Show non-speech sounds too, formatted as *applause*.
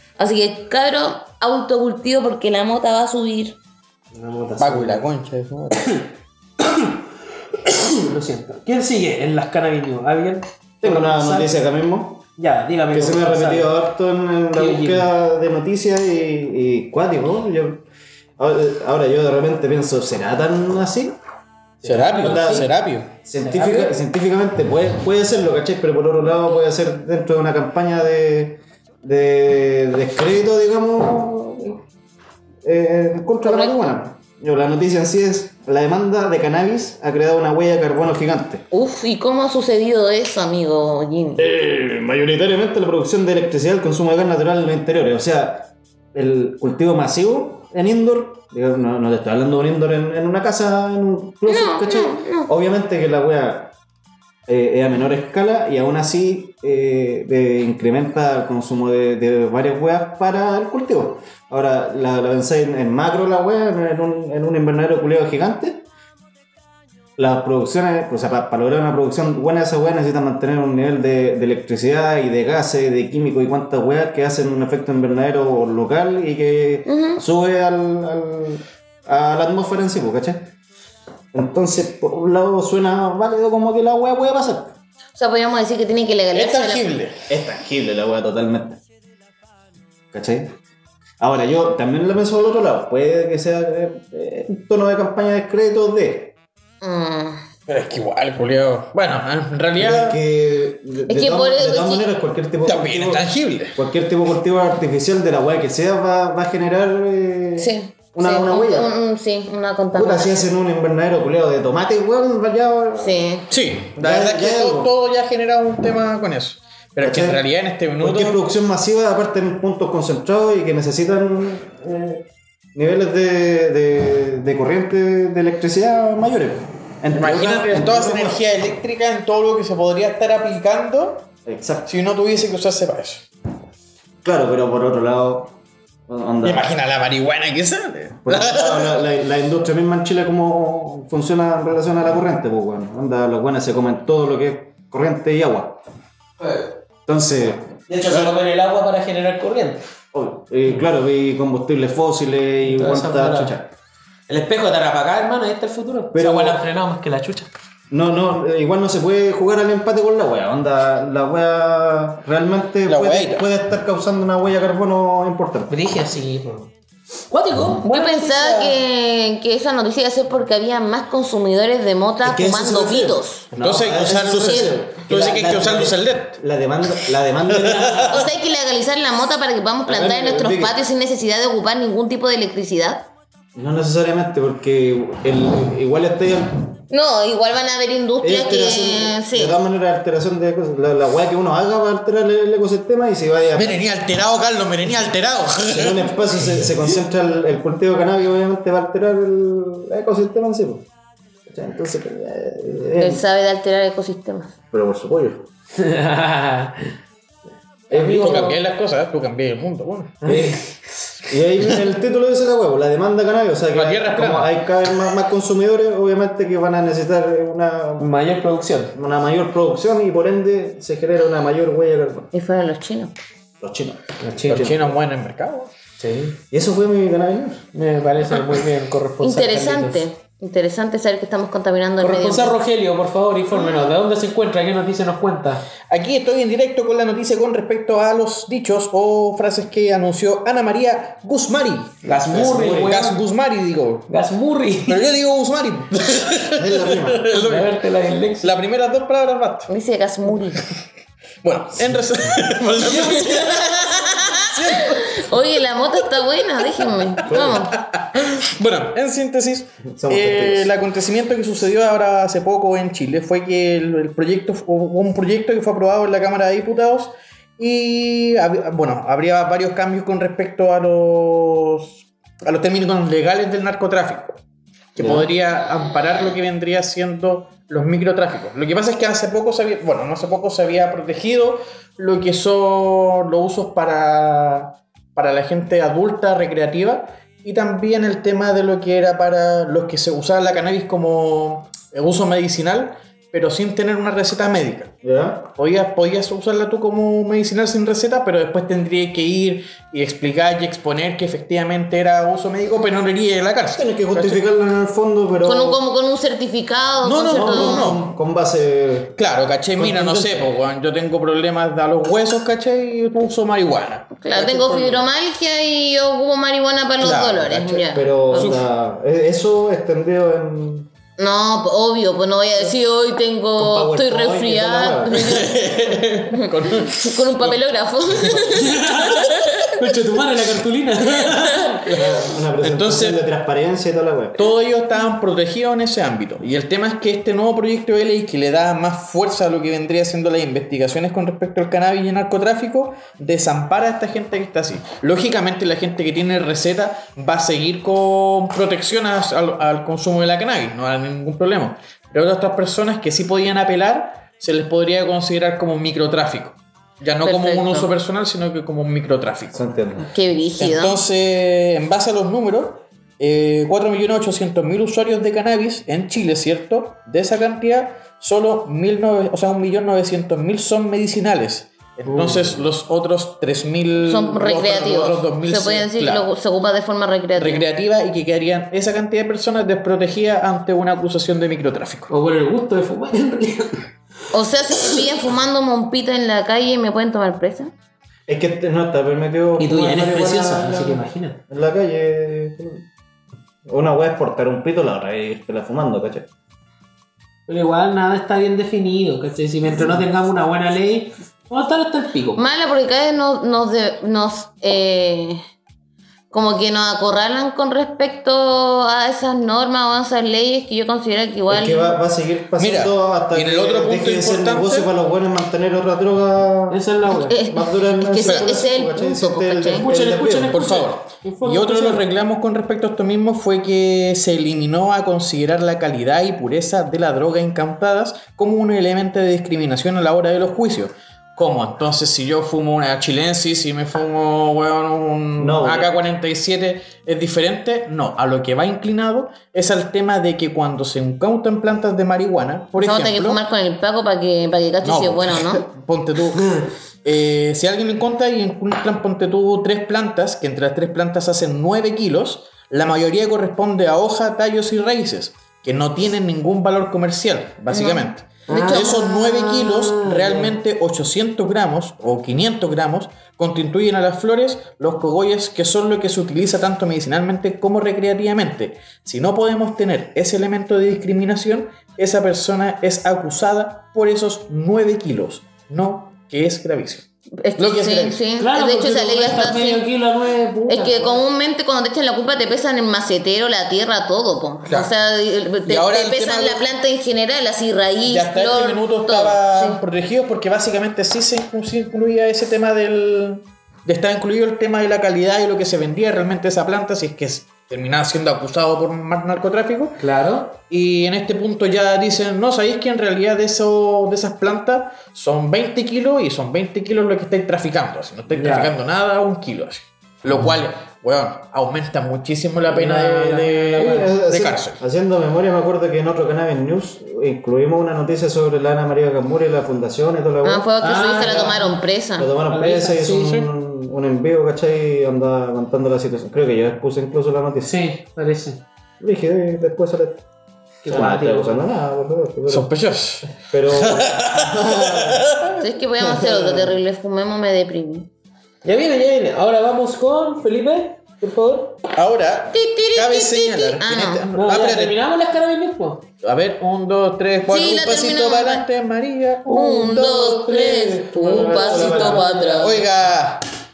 Así que, cabro, autocultivo porque la mota va a subir. Una mota Paco y azul. la concha de su *laughs* madre. Lo siento. ¿Quién sigue en las Cannabis News? ¿Alguien? Tengo una Gonzalo. noticia acá mismo Ya, dígame. que se me ha Gonzalo. repetido harto en, en la Sí, búsqueda de noticias y, y cuático. Yo, ahora, ahora yo de repente pienso, ¿será tan así? Serapio, Serapio. Científica, científicamente puede, puede serlo, ¿cachai? Pero por otro lado puede ser dentro de una campaña de, de descrédito, digamos, eh, contra la marihuana. Yo, la noticia en sí es, la demanda de cannabis ha creado una huella de carbono gigante. Uf, ¿y cómo ha sucedido eso, amigo Jimmy? Eh, mayoritariamente la producción de electricidad, el consumo de gas natural en los interiores, o sea, el cultivo masivo en indoor, digo, no, no te estoy hablando de un indoor en, en una casa, en un closet, No, ¿cachai? no, Obviamente que la wea eh, es a menor escala y aún así eh, eh, incrementa el consumo de, de varias weas para el cultivo. Ahora, la, la pensáis en, en macro la wea, en, en un, en un invernadero culeo gigante. Las producciones, o sea, para lograr una producción buena de esa wea necesitan mantener un nivel de, de electricidad y de gases, de químicos y cuantas weas que hacen un efecto invernadero local y que Ujú. sube al, al- a la atmósfera en sí, pues, ¿cachai? Entonces, por un lado suena válido como que la wea puede pasar. O sea, podríamos decir que tiene que Es legalizar. tangible. Es tangible la weá totalmente. ¿Cachai? Ahora, yo también lo pienso del otro lado. Puede que sea eh, eh, un tono de campaña de créditos de. Mm, Pero es que igual, culiao. Bueno, en realidad que, de, de que todas- por- de todas sí. maneras, cualquier tipo de también es cultivo, tangible. cualquier tipo de cultivo artificial de la weá que sea va, va a generar eh, sí. una, sí, una un- huella. un- un- sí, Puta, una si contaminación. hacen un invernadero culeo de tomate, weón, vaya. Sí. Sí, la Ya- verdad es ya que es todo, algo. todo ya ha generado un tema con eso. Pero es que en ¿Cachai? realidad en este Porque es minuto. producción masiva, aparte en puntos concentrados y que necesitan eh, niveles de, de- de corriente de electricidad mayores. Entre Imagínate otras- entre toda esa otras- energía eléctrica en todo lo que se podría estar aplicando Exacto. si no tuviese que usarse para eso. Claro, pero por otro lado. onda- Imagina la marihuana que sale. *laughs* por otro lado, la, la- la industria misma en Chile, cómo funciona en relación a la corriente, pues bueno. Onda, los buenos se comen todo lo que es corriente y agua. Eh. Entonces, De hecho, se rompen el agua para generar corriente. oh, eh, claro, vi combustibles fósiles y Toda esa cuantas mala- chuchas. El espejo de Tarapacá, hermano, ahí está el futuro. Pero- Pero agua la han frenado más que la chucha. No, no, eh, igual no se puede jugar al empate con la wea. Onda, la wea realmente La puede, hueita. puede estar causando una huella de carbono importante. Brige, sí, po. Ah. Cuático, Yo buena pensaba noticia. que, que esa noticia iba a ser porque había más consumidores de mota Es que eso fumando se refiere. pitos. Entonces hay a que Ah, eso usar se luces. refiere. Entonces que hay que usar la- luces LED. La demanda, la demanda *laughs* de la- O sea, hay que legalizar la mota para que podamos plantar en ver, nuestros Vicky. patios sin necesidad de ocupar ningún tipo de electricidad. No necesariamente, porque el, igual este está No, igual van a haber industrias que. De Sí. todas maneras, alteración de cosas. La, la wea que uno haga va a alterar el, el ecosistema y si vaya. Me tenía alterado, Carlos, me tenía alterado. En un espacio se, se concentra el, el cultivo de cannabis, obviamente va a alterar el ecosistema en sí. pues. ¿Cachai? Entonces, eh, eh, Él sabe de alterar ecosistemas. Pero por supuesto. *laughs* Tú cambiáis las cosas, tú cambiáis el mundo. Bueno. Y ahí viene el título de ese la huevo, la demanda cannabis. O sea que La tierra es como plana. hay cada vez más, más consumidores, obviamente que van a necesitar una, Mayor producción. una mayor producción y por ende se genera una mayor huella de carbono. Y fueron los chinos. Los chinos. Los chinos mueven el mercado. Sí. Y eso fue mi cannabis. Me parece muy bien, corresponsal. Interesante. Interesante saber que estamos contaminando el medio Corresponsal ambiente. Rogelio, por favor, infórmenos. ¿De dónde se encuentra? ¿Qué noticia nos cuenta? Aquí estoy en directo con la noticia con respecto a los dichos o frases que anunció Ana María Guzmari. Gasmurri, weón. Gas Guzmari, digo. *laughs* Gasmurri. Pero yo digo Guzmari. *laughs* Es la prima. *laughs* Es A lo mismo. verte la dislexia. Las primeras dos palabras basta. Dice Gasmuri. Bueno, en resumen. Oye, la mota está buena, déjenme. Vamos. *laughs* Bueno, en síntesis, Somos eh, testigos. el acontecimiento que sucedió ahora hace poco en Chile fue que el, el proyecto fu- hubo un proyecto que fue aprobado en la Cámara de Diputados y hab- bueno, habría varios cambios con respecto a los a los términos legales del narcotráfico, que podría amparar lo que vendría siendo los microtráficos. Lo que pasa es que hace poco se había, bueno, no hace poco se había protegido lo que son los usos para, para la gente adulta, recreativa, y también el tema de lo que era para los que se usaban la cannabis como eh, uso medicinal, pero sin tener una receta médica. ¿Ya? Podías, podías usarla tú como medicinal sin receta, pero después tendría que ir y explicar y exponer que efectivamente era uso médico, pero no iría a la cárcel. Tienes que justificarlo en el fondo, pero. Con un, como con un certificado. No, con no, No, cierto- no, no, Con base. Claro, caché, mira, no sé, po, weón, yo tengo problemas de los huesos, caché, y uso marihuana. Claro, tengo fibromialgia y yo ocupo marihuana para los Claro, dolores. ¿cachai? ya. Pero. onda, e- eso extendido en. No, po- obvio, pues no voy a decir hoy tengo. Con Oh, Estoy PowerPoint y resfriada. *laughs* toda la Con un- Con un papelógrafo. Concha tu madre, la cartulina. Una presentación Entonces- de transparencia y toda la web. Todos ellos estaban protegidos en ese ámbito. Y el tema es que este nuevo proyecto de ley que le da más fuerza a lo que vendría siendo las investigaciones con respecto al cannabis y el narcotráfico, desampara a esta gente que está así. Lógicamente la gente que tiene receta va a seguir con protección a- al, al consumo de la cannabis, no hay ningún problema. Pero a otras personas que sí podían apelar, se les podría considerar como microtráfico. Ya no como un Perfecto. uso personal, sino que como un microtráfico. Se entiende. Qué brígido. Entonces, en base a los números, eh, 4.800.000 usuarios de cannabis en Chile, ¿cierto? De esa cantidad, solo 1.900.000 o sea, 1.900.000 son medicinales. Entonces, los otros 3.000... Son los recreativos. otros 2.000, se puede decir claro, que lo- se ocupa de forma recreativa. recreativa y que quedarían esa cantidad de personas desprotegidas ante una acusación de microtráfico. *laughs* O por el gusto de fumar, en realidad. o sea, si me pillan fumando mompita en la calle, ¿me pueden tomar presa? Es que te- no está permitido. Y tú fumar ya eres marihuana preciosa, en la- así que imagínate. En la calle. Una wea es portar un pito, la otra es irte la fumando, ¿cachai? Pero igual nada está bien definido, ¿cachai? Si mientras no tengamos una buena ley, vamos a estar hasta el pico. Mala, porque cada vez nos, nos, de- nos, eh, como que nos acorralan con respecto a esas normas o a esas leyes que yo considero que igual. Es que va, va a seguir pasando Mira, hasta y en el que otro punto deje de ser importante- negocio para los buenos mantener otra droga Esa es la hora. Eh, más dura en es que ese- ese es el ¿cachai? punto, Este es ¿cachai? Escuchen, el escuchen, desvío. Por favor. Y otro de los reclamos con respecto a esto mismo fue que se eliminó a considerar la calidad y pureza de la droga incautadas como un elemento de discriminación a la hora de los juicios. ¿Cómo? Entonces, si yo fumo una chilensis y me fumo weón, un No, weón. AK-47, ¿es diferente? No, a lo que va inclinado es al tema de que cuando se incautan plantas de marihuana, por Vamos a tener que ejemplo, fumar con el paco para que, para que cache si es po. bueno *laughs* o no. Ponte tú. eh, si alguien encuentra y encuentran, ponte tú, tres plantas, que entre las tres plantas hacen 9 kilos, la mayoría corresponde a hoja, tallos y raíces, que no tienen ningún valor comercial, básicamente. No. De De hecho- esos 9 Ah, kilos, ya. realmente 800 gramos o 500 gramos constituyen a las flores los cogolles, que son lo que se utiliza tanto medicinalmente como recreativamente. Si no podemos tener ese elemento de discriminación, esa persona es acusada por esos 9 kilos, no que es gravísimo. Es que Lo que sí, sea. sí. Claro, de hecho, porque esa tú ley ya gastas está medio así. kilo a nueve putas, Es que po. comúnmente cuando te echan la culpa te pesan el macetero, la tierra, todo. po. Claro. O sea, eh, te, Y ahora te el tema pesan de- la planta en general, así raíz, Y hasta flor, este minuto todo. estaban Sí. protegidos porque básicamente sí se inclu- sí incluía ese tema del... Estaba incluido el tema de la calidad y lo que se vendía realmente esa planta, si es que s- terminaba siendo acusado por mar- narcotráfico. Claro. Y en este punto ya dicen, no, sabéis que en realidad de, eso, de esas plantas son 20 kilos y son 20 kilos lo que estáis traficando. Así, no estáis Ya. Mm. traficando nada, un kilo. Así. Lo cual, weón, aumenta muchísimo la pena de, de- Sí, de haci- cárcel. Haciendo memoria, me acuerdo que en otro canal en News incluimos una noticia sobre la Ana María Camuri y la fundación y toda la Ah, wea. fue que Ah, su hija la ya. tomaron presa. Lo tomaron la presa y hija, hizo Ah, sí, un, un envío, ¿cachai? Y andaba contando la situación. Creo que yo expuse incluso la noticia. Sí, parece. Dije, eh, después sale. Qué Ah, no, guay, estoy acusando nada, por favor, pero- Sospechosos. Pero. *laughs* ¿Sabes qué podíamos hacer otro terrible? Fumemos, me deprimí. Ya viene, ya viene. Ahora vamos con Felipe, por favor. Ahora, Ti, ti, ti, cabe ti, ti. señalar. Ah, que en no. este- No, Ah, ya, espérate. terminamos las cannabis mismo. A ver, un, dos, tres, cuatro. Sí, un la pasito terminamos. para adelante, María. Un, dos, tres, un pasito para atrás. Oiga,